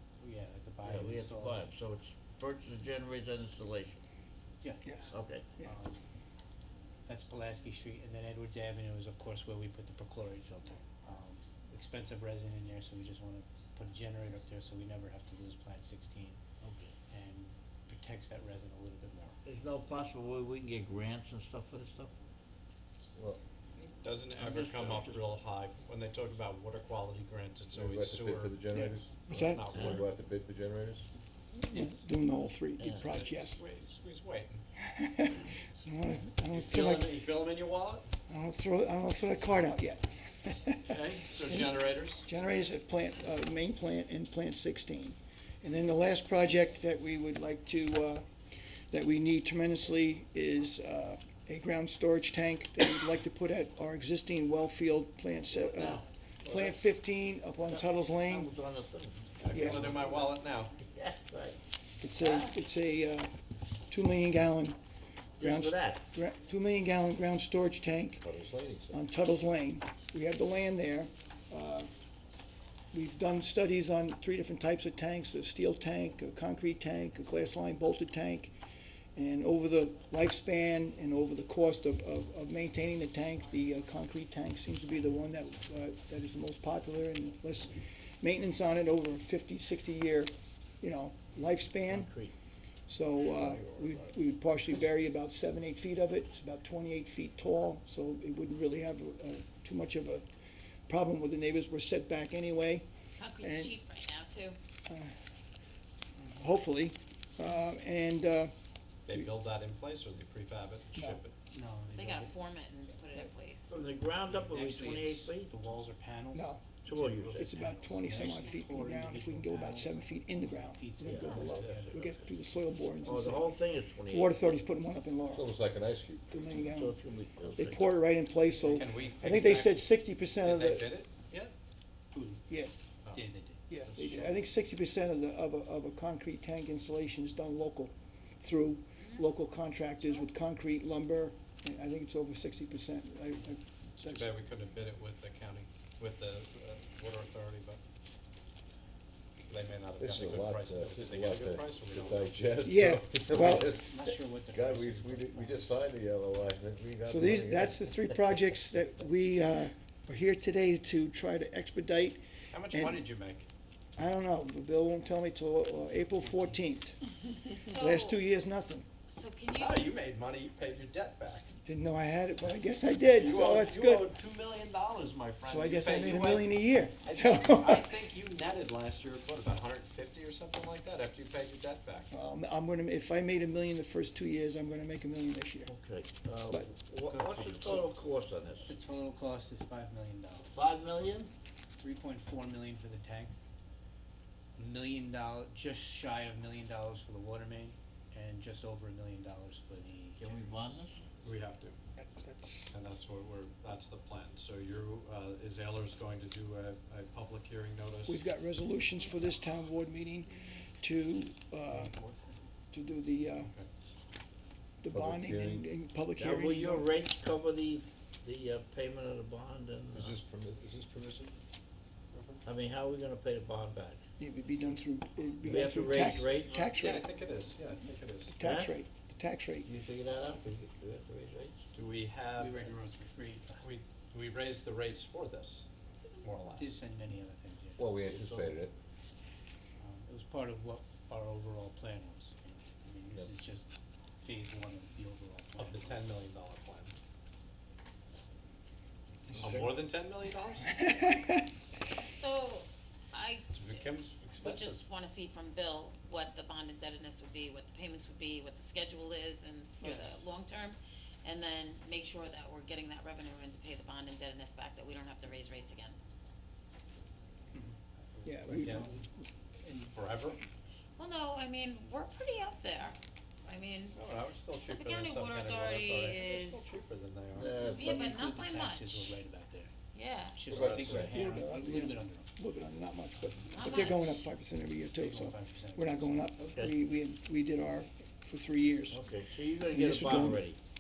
Oh, Yeah, like the buy Yeah, and we have to install. buy it, so it's purchase the generator and installation, Yeah. Yes. okay. Yeah. Um, That's Pulaski Street, and then Edwards Avenue is of course where we put the perchlorate filter. Um, expensive resin in there, so we just wanna put a generator up there so we never have to lose plant sixteen Okay. and protects that resin a little bit more. There's no possible way we can get grants and stuff for this stuff? Well, Doesn't I'm ever just- come I'm up just- real high, when they talk about water quality grants, it's we always have to sewer. bid for the generators? What's that? Not We water. go out to bid for generators? Doing the whole three, Yeah. big projects. Just wait, He's waiting. I don't wanna- I You don't feel feel like, it, you feel 'em in your wallet? I don't throw, I don't throw the card out yet. Okay, so generators, Generators at plant, uh, main plant and plant sixteen. And then the last project that we would like to, uh, that we need tremendously is, uh, a ground storage tank that we'd like to put at our existing well field plant se- uh, plant fifteen up on Tuttle's That Lane. was on the thing. I feel Yeah. it in my wallet now. Yeah, right. It's a, it's a, uh, two million gallon ground, Just for that. gra- two million gallon ground storage tank. What is lady said? on Tuttle's Lane. We have the land there. Uh, We've done studies on three different types of tanks, a steel tank, a concrete tank, a glass line bolted tank. And over the lifespan and over the cost of, of, of maintaining the tank, the uh, concrete tank seems to be the one that, uh, that is the most popular and less maintenance on it over a 50, 60 year, you know, lifespan. Concrete. So uh, we we would partially bury about seven, eight feet of it. It's about 28 feet tall, so it wouldn't really have uh, too much of a problem with the neighbors. We're set back anyway, And- Concrete's cheap right now too. hopefully. Uh, And uh, They build that in place or they prefab it and ship No. it? No, They don't gotta get- form it and put it in place. From the ground up, are we Actually, twenty-eight it's- feet? The walls are panels. no, So what do you say? it's about 20-some odd feet in the ground. If we can go about seven feet in the ground, Pizza. we'll go below. We'll get through the soil borings and Oh, the stuff. whole thing is The twenty-eight? Water Authority's putting one up in It's Laurel, almost like an ice cube. two million So gallon. it's gonna be They perfect. pour it right in place, so Can we I think they piggyback- said 60% Did of they the, bid it? Yeah, Ooh, yeah, Yeah, they did. Yeah, they do. I think sixty percent of the, of a, of a concrete tank installation is done local, through local contractors with concrete, lumber, and I think it's over sixty percent. I, I, too that's, bad we couldn't have bid it with the county, with the uh, water authority, but they may not have This is gotten a a good lot, uh, price. this is They a got lot a good price to or we to don't know. digest. Yeah, well- I'm not sure what the. God, price we, is, we, but, did- we uh, just signed the LOI, but we got. so these, money. that's the three projects that we, uh, are here today to try to expedite. How much and- money did you make? I don't know, Bill won't tell me till, uh, April fourteenth. Last two So- years, nothing. So can Oh, you, you made money, you paid your debt back. Didn't know I had it, but I guess I did, You so owe, it's you good. owe two million dollars, my friend. So I You guess I paid- made you a went- million e- a year. I So- think, I think you netted last year, what, about hundred and fifty or something like that, after you paid your debt back? Um, I'm gonna, if I made a million the first two years, I'm gonna make a million this year. Okay, uh, But- wha- what's the total cost on this? The total cost is five million dollars, Five million? three point four million for the tank. Million dollar, just shy of million dollars for the water main, and just over a million dollars for the. Can we bond this? We have to. And that's what we're, that's the plan. So you, uh, is Ayler's going to do a, a public hearing notice? We've got resolutions for this town board meeting to, uh, to do the, uh, the Public bonding and, and public Now, hearing. will your rates cover the, the uh, payment of the bond and, Is this uh, permit, is this permissible? I mean, how are we gonna pay the bond back? It would be done through, it'd be We done have to through raise tax, rate? tax Yeah, I rate, think it is, yeah, I think it is. tax Huh? rate, the tax rate. Can you figure that out? Do we have to raise rates? Do we have? We already wrote through, we We, we raised the rates for this, more or this less. and many other things, yeah. Well, we anticipated it. Um, It was part of what our overall plan was. I mean, this Yep. is just phase one of the overall plan. Of the ten million dollar plan. Of more than ten million dollars? so I It becomes would expensive. just wanna see from Bill what the bond indebtedness would be, what the payments would be, what the schedule is and for Yes. the long term. And then make sure that we're getting that revenue in to pay the bond indebtedness back, that we don't have to raise rates again. Yeah, Right we- down Forever? Well, no, I mean, we're pretty up there. I mean, No, no, it's still cheaper Suffolk than County some Water kind of Authority It's is- still cheaper than they are. Yeah, If Yeah, we but include not the by Taxes much. were right about there. yeah, Just, Right, I think right. we're a hair, Yeah. a little bit under. a little bit under, not much, but, Not but they're going up much. five percent every year too, so 3.5%. we're not going up. Okay. We, we, we did our, for three years. Okay, so you're gonna And get this a would bond go- ready?